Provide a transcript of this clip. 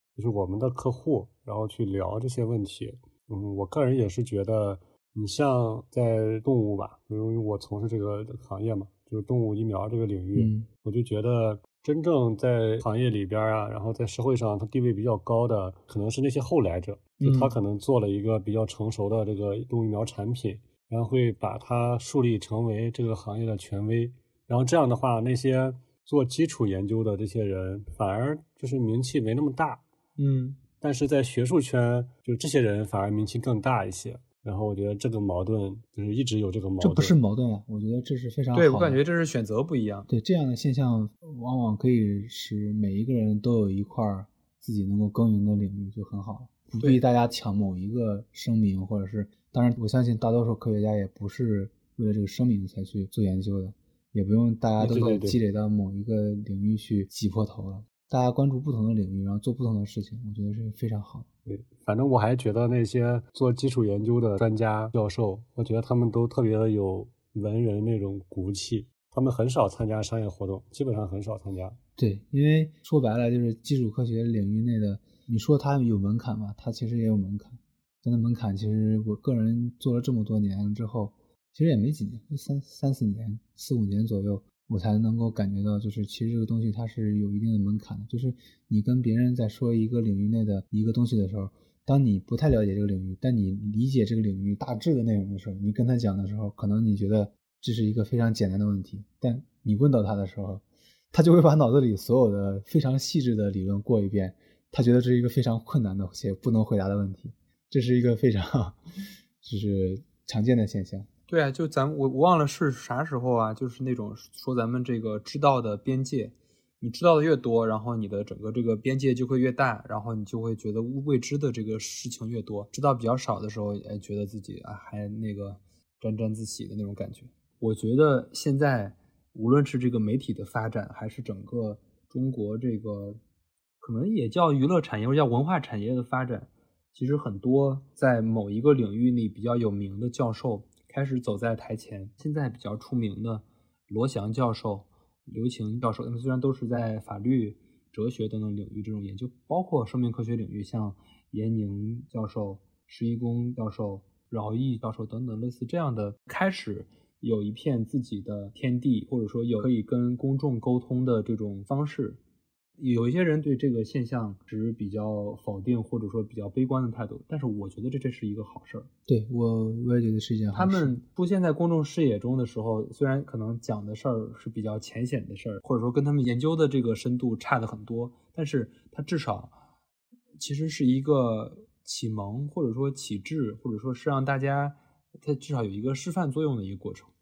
就是我们的客户，然后去聊这些问题。嗯，我个人也是觉得，你像在动物吧，因为我从事这个行业嘛，就是动物疫苗这个领域，嗯我就觉得真正在行业里边啊，然后在社会上它地位比较高的，可能是那些后来者，就他嗯可能做了一个比较成熟的这个动物疫苗产品，然后会把它树立成为这个行业的权威。然后这样的话，那些做基础研究的这些人，反而就是名气没那么大，嗯，但是在学术圈，就这些人反而名气更大一些。然后我觉得这个矛盾就是一直有这个矛盾，这不是矛盾呀，我觉得这是非常好。对我感觉这是选择不一样。对这样的现象，往往可以使每一个人都有一块自己能够耕耘的领域，就很好，不对必大家抢某一个声明，或者是当然，我相信大多数科学家也不是为了这个声明才去做研究的，也不用大家都是对对对积累到某一个领域去挤破头了。大家关注不同的领域，然后做不同的事情，我觉得是非常好的。对，反正我还觉得那些做基础研究的专家教授，我觉得他们都特别的有文人那种骨气，他们很少参加商业活动，基本上很少参加。对，因为说白了就是基础科学领域内的，你说它有门槛吧，它其实也有门槛。它的门槛其实我个人做了这么多年之后，其实也没几年，就三三四年、四五年左右，我才能够感觉到，就是其实这个东西它是有一定的门槛的。就是你跟别人在说一个领域内的一个东西的时候，当你不太了解这个领域，但你理解这个领域大致的内容的时候，你跟他讲的时候，可能你觉得这是一个非常简单的问题，但你问到他的时候，他就会把脑子里所有的非常细致的理论过一遍，他觉得这是一个非常困难的且不能回答的问题，这是一个非常就是常见的现象。对啊，就咱我我忘了是啥时候啊，就是那种说咱们这个知道的边界，你知道的越多，然后你的整个这个边界就会越大，然后你就会觉得未知的这个事情越多。知道比较少的时候，哎，觉得自己啊还那个沾沾自喜的那种感觉。我觉得现在无论是这个媒体的发展，还是整个中国这个可能也叫娱乐产业或者叫文化产业的发展，其实很多在某一个领域里比较有名的教授开始走在台前。现在比较出名的罗翔教授、刘擎教授，他们虽然都是在法律、哲学等等领域这种研究，包括生命科学领域，像严宁教授、施一公教授、饶毅教授等等类似这样的，开始有一片自己的天地，或者说有可以跟公众沟通的这种方式。有一些人对这个现象持比较否定或者说比较悲观的态度，但是我觉得这这是一个好事儿。对我我也觉得是一件好他。们出现在公众视野中的时候，虽然可能讲的事儿是比较浅显的事儿，或者说跟他们研究的这个深度差的很多，但是它至少其实是一个启蒙，或者说启智，或者说是让大家它至少有一个示范作用的一个过程。